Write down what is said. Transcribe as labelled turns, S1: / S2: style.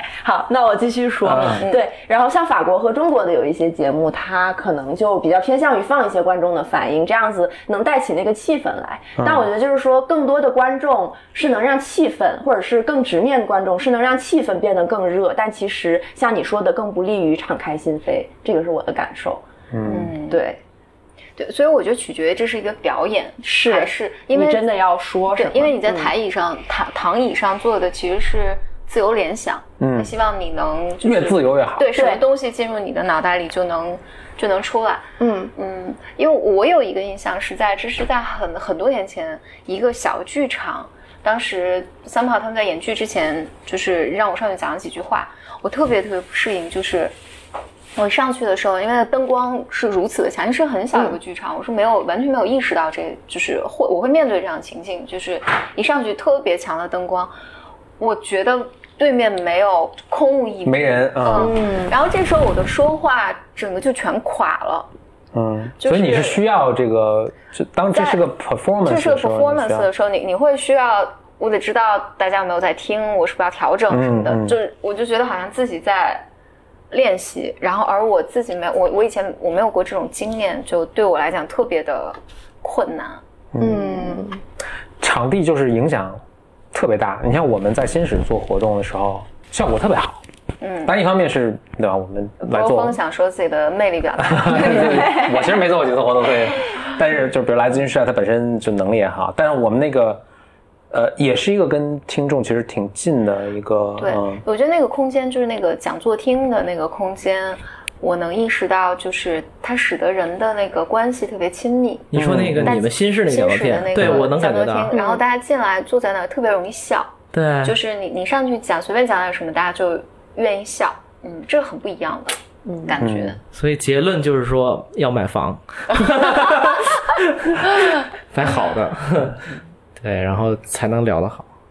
S1: 好，那我继续说。
S2: 嗯
S1: 对，然后像法国和中国的有一些节目，它可能就比较偏向于放一些观众的反应，这样子能带起那个气氛来。
S2: 啊
S1: 但我觉得就是说，更多的观众是能让气氛，或者是更直面观众是能让气氛变得更热，但其实像你说的，更不利于敞开心扉，这个是我的感受。
S2: 嗯，
S1: 对，
S3: 对，所以我觉得取决于这是一个表演，
S1: 是
S3: 还是因为
S1: 你真的要说什
S3: 对
S1: 么，？
S3: 因为你在
S1: 嗯
S3: 台椅上、躺躺椅上做的其实是自由联想，
S2: 嗯
S3: 他希望你能就是
S2: 越自由越好。
S3: 对什么
S1: 对
S3: 东西进入你的脑袋里就能就能出来。
S1: 嗯
S3: 嗯，因为我有一个印象是在，这是在很很多年前一个小剧场，当时三炮他们在演剧之前，就是让我上去讲了几句话，我特别特别不适应，就是。我上去的时候，因为灯光是如此的强，因为是很小一个剧场，我是没有完全没有意识到这，就是会我会面对这样的情境，就是一上去特别强的灯光，我觉得对面没有空无一物，
S2: 没人啊，
S3: 嗯，然后这时候我的说话整个就全垮了，
S2: 嗯，
S3: 就
S2: 所以你是
S3: 是
S2: 需要这个，就当这
S3: 在
S2: 是个 performance，
S3: 这是个
S2: 的时候你
S3: performance
S2: 需要
S3: 的时候，你你会需要，我得知道大家有没有在听，我是不是要调整什么的，
S2: 嗯嗯
S3: 就是我就觉得好像自己在练习，然后而我自己没有，我我以前我没有过这种经验，就对我来讲特别的困难。
S1: 嗯
S2: 场地就是影响特别大。你像我们在新史做活动的时候，效果特别好。嗯，但一方面是对吧，我们来
S3: 欧
S2: 做
S3: 峰想说自己的魅力表达，
S2: 我其实没做过几次活动， 对。但是就比如来自军师啊，他本身就能力也好，但是我们那个，呃，也是一个跟听众其实挺近的一个，
S3: 对，
S2: 嗯，
S3: 我觉得那个空间就是那个讲座厅的那个空间，我能意识到就是它使得人的那个关系特别亲密。
S4: 你说那个
S3: 嗯但
S4: 你们新式那个
S3: 新
S4: 聊
S3: 式的
S4: 天
S3: 那，个
S4: 对我能
S3: 讲
S4: 感
S3: 座
S4: 觉
S3: 厅，
S4: 到，嗯
S3: 然后大家进来坐在那儿特别容易笑，
S4: 对，
S3: 就是你你上去讲随便讲点什么，大家就愿意笑，嗯，这很不一样的。感觉、
S4: 所以结论就是说要 买房，买好 的，对，然后才能聊得好。